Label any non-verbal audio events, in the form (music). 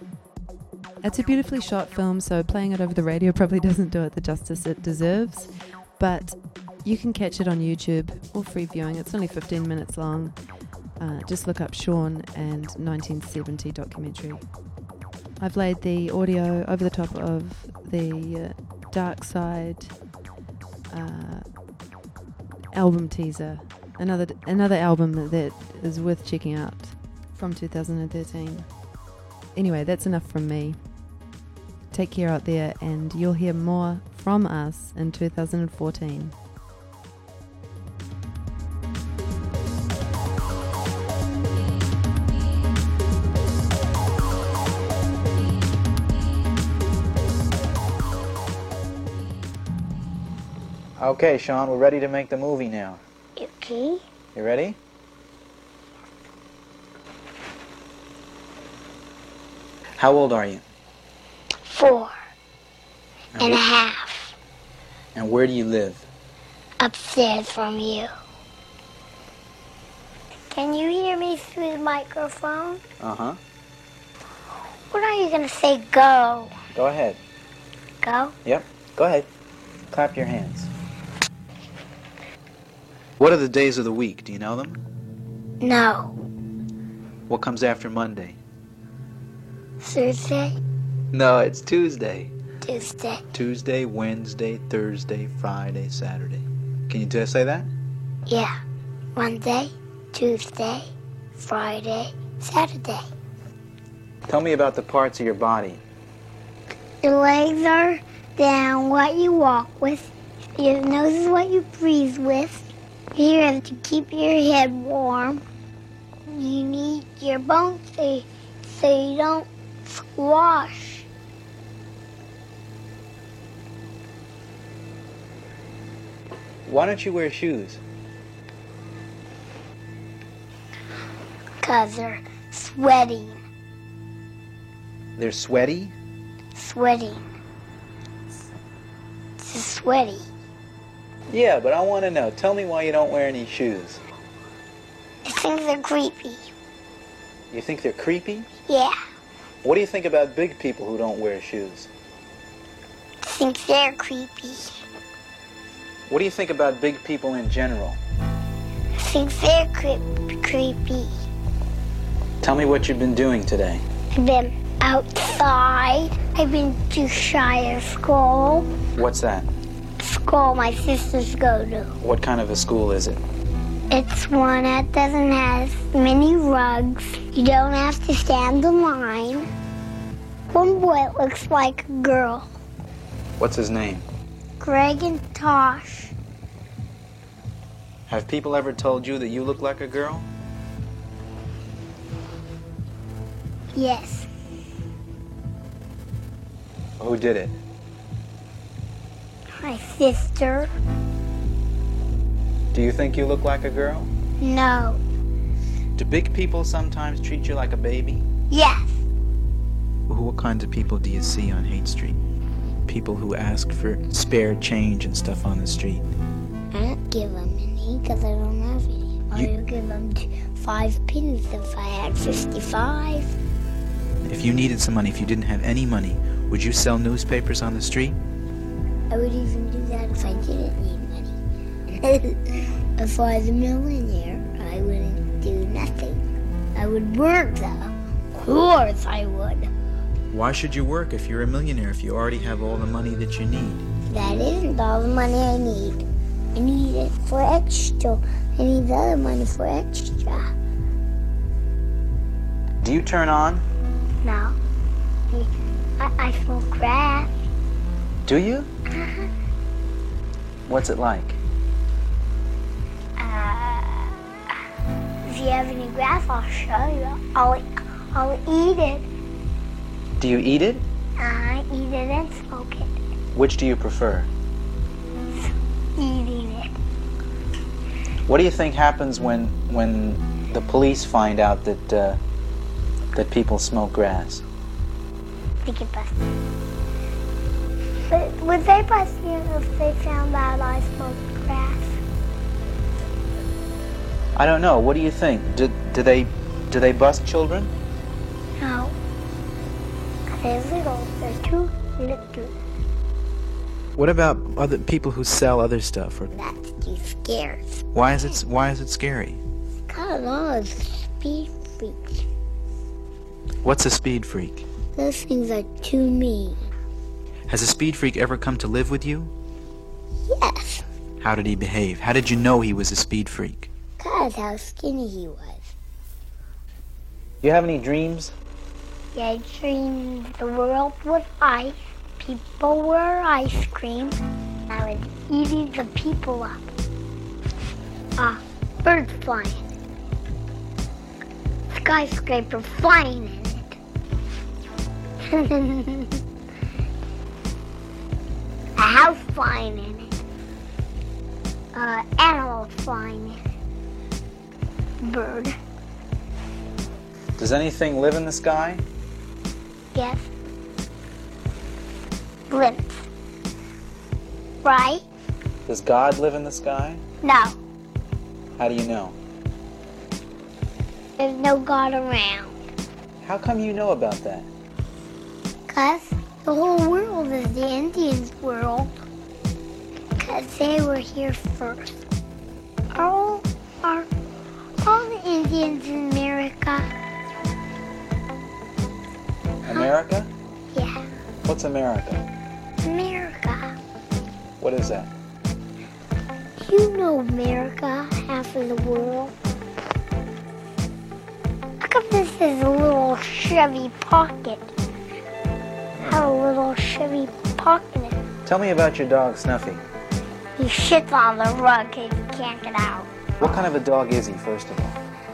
It's a beautifully shot film, so playing it over the radio probably (laughs) doesn't do it the justice it deserves, but you can catch it on YouTube or free viewing. It's only 15 minutes long. Uh, just look up Sean and 1970 documentary. I've laid the audio over the top of the uh, Dark Side uh, album teaser, another another album that is worth checking out from 2013. Anyway, that's enough from me. Take care out there, and you'll hear more from us in 2014. Okay, Sean, we're ready to make the movie now. Okay. You ready? How old are you? Four and a half And where do you live? upstairs from you. Can you hear me through the microphone? Uh huh. When are you gonna say go? Go ahead. Go? Yep. Go ahead. Clap your hands. What are the days of the week? Do you know them? No. What comes after Monday? Thursday? No, it's Tuesday. Tuesday? Tuesday, Wednesday, Thursday, Friday, Saturday. Can you just say that? Yeah. Monday, Tuesday, Friday, Saturday. Tell me about the parts of your body. Your legs are down, what you walk with. Your nose is what you breathe with. Your have to keep your head warm. You need your bones so, so you don't squash. Why don't you wear shoes? Because they're sweating. They're sweaty? Sweating. It's sweaty. Yeah, but I want to know. Tell me why you don't wear any shoes. I think they're creepy. You think they're creepy? Yeah. What do you think about big people who don't wear shoes? I think they're creepy. What do you think about big people in general? I think they're cre- creepy. Tell me what you've been doing today. I've been outside. I've been to Shire School. What's that? School my sisters go to. What kind of a school is it? It's one that doesn't have many rugs. You don't have to stand in line. One boy looks like a girl. What's his name? Greg and Tosh. Have people ever told you that you look like a girl? Yes. Who did it? My sister. Do you think you look like a girl? No. Do big people sometimes treat you like a baby? Yes. Who- What kinds of people do you see on Haight Street? People who ask for spare change and stuff on the street. I don't give them any because I don't have any. I would give them five pennies if I had 55. If you needed some money, if you didn't have any money, would you sell newspapers on the street? I would even do that if I didn't need money. (laughs) if I was a millionaire, I wouldn't do nothing. I would work though. Of course I would. Why should you work if you're a millionaire if you already have all the money that you need? That isn't all the money I need. I need it for extra. I need the other money for extra. Do you turn on? No. I, I smoke grass. Do you? What's it like? Uh, if you have any grass, I'll show you. I'll, I'll eat it. Do you eat it? I eat it and smoke it. Which do you prefer? Eating it. What do you think happens when when the police find out that uh, that people smoke grass? They get busted. But would they bust you if they found out I smoked grass? I don't know. What do you think? Do, do they do they bust children? No. They're little. They're too little. What about other people who sell other stuff? Or That's too scary. why is it why is it scary? Cause all those speed freaks. What's a speed freak? Those things are too mean. Has a speed freak ever come to live with you? Yes. How did he behave? How did you know he was a speed freak? Cause how skinny he was. You have any dreams? Yeah, I dreamed the world was ice. People were ice cream. I was eating the people up. Ah, birds flying. Skyscraper flying in it. (laughs) A house flying in it. uh, animal flying in. Bird. Does anything live in the sky? Yes. Lips. Right? Does God live in the sky? No. How do you know? There's no God around. How come you know about that? Because the whole world is the Indians' world. Because they were here first. All, are all the Indians in America? America? Yeah. What's America? America. What is that? You know America, half of the world. Look at this is a little Chevy pocket? Have a little Chevy pocket in it. Tell me about your dog, Snuffy. He shits on the rug because he can't get out. What kind of a dog is he, first of all?